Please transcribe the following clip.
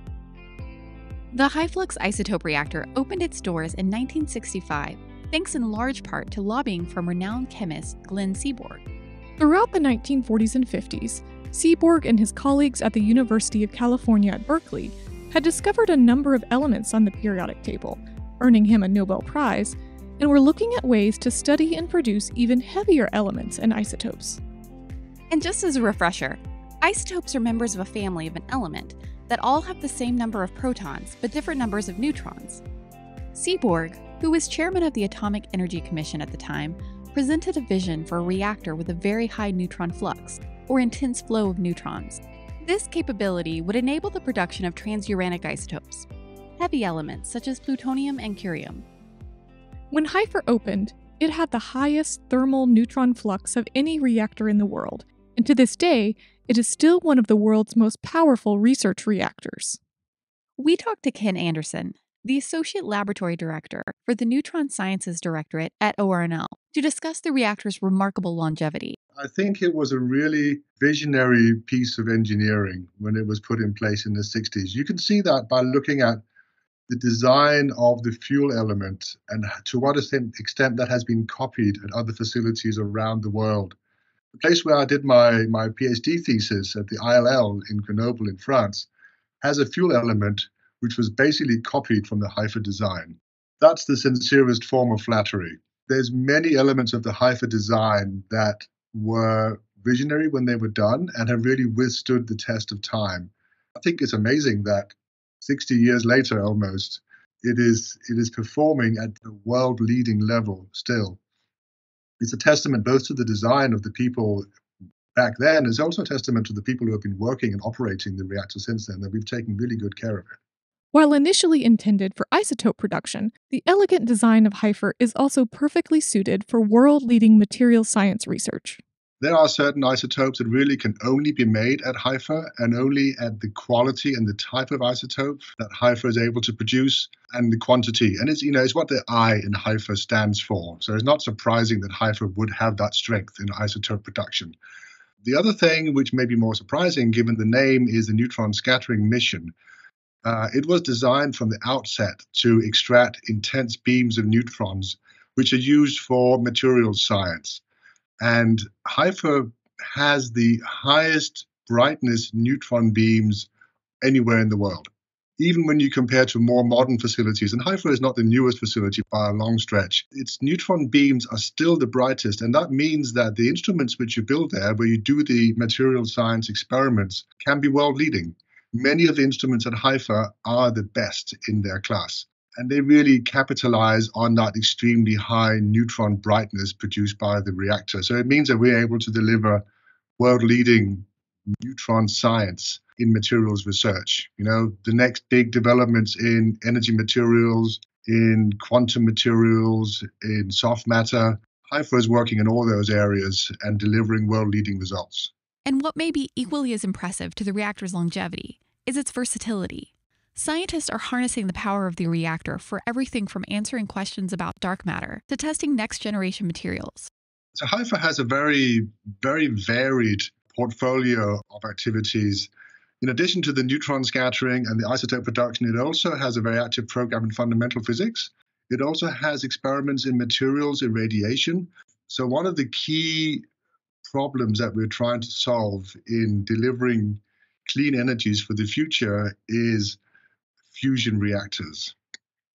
The high flux isotope reactor opened its doors in 1965, thanks in large part to lobbying from renowned chemist Glenn Seaborg. Throughout the 1940s and 50s, Seaborg and his colleagues at the University of California at Berkeley had discovered a number of elements on the periodic table, earning him a Nobel Prize and we're looking at ways to study and produce even heavier elements and isotopes. And just as a refresher, isotopes are members of a family of an element that all have the same number of protons but different numbers of neutrons. Seaborg, who was chairman of the Atomic Energy Commission at the time, presented a vision for a reactor with a very high neutron flux, or intense flow of neutrons. This capability would enable the production of transuranic isotopes, heavy elements such as plutonium and curium. When HFIR opened, it had the highest thermal neutron flux of any reactor in the world, and to this day, it is still one of the world's most powerful research reactors. We talked to Ian Anderson, the Associate Laboratory Director for the Neutron Sciences Directorate at ORNL, to discuss the reactor's remarkable longevity. I think it was a really visionary piece of engineering when it was put in place in the 60s. You can see that by looking at the design of the fuel element and to what extent that has been copied at other facilities around the world. The place where I did my, my PhD thesis at the ILL in Grenoble in France has a fuel element which was basically copied from the HFIR design. That's the sincerest form of flattery. There's many elements of the HFIR design that were visionary when they were done and have really withstood the test of time. I think it's amazing that 60 years later almost, it is it is performing at the world leading level still. It's a testament both to the design of the people back then, it's also a testament to the people who have been working and operating the reactor since then that we've taken really good care of it. While initially intended for isotope production, the elegant design of HFIR is also perfectly suited for world leading material science research. There are certain isotopes that really can only be made at HFIR and only at the quality and the type of isotope that HFIR is able to produce and the quantity. And it's you know it's what the I in HFIR stands for. So it's not surprising that HFIR would have that strength in isotope production. The other thing, which may be more surprising given the name, is the neutron scattering mission. Uh, it was designed from the outset to extract intense beams of neutrons, which are used for materials science. And HFIR has the highest brightness neutron beams anywhere in the world, even when you compare to more modern facilities. And HFIR is not the newest facility by a long stretch. Its neutron beams are still the brightest. And that means that the instruments which you build there, where you do the material science experiments, can be world leading. Many of the instruments at HFIR are the best in their class and they really capitalize on that extremely high neutron brightness produced by the reactor. So it means that we're able to deliver world leading neutron science in materials research. You know, the next big developments in energy materials, in quantum materials, in soft matter. HFIR is working in all those areas and delivering world leading results. And what may be equally as impressive to the reactor's longevity is its versatility. Scientists are harnessing the power of the reactor for everything from answering questions about dark matter to testing next generation materials. So, HFIR has a very, very varied portfolio of activities. In addition to the neutron scattering and the isotope production, it also has a very active program in fundamental physics. It also has experiments in materials irradiation. So, one of the key problems that we're trying to solve in delivering clean energies for the future is fusion reactors.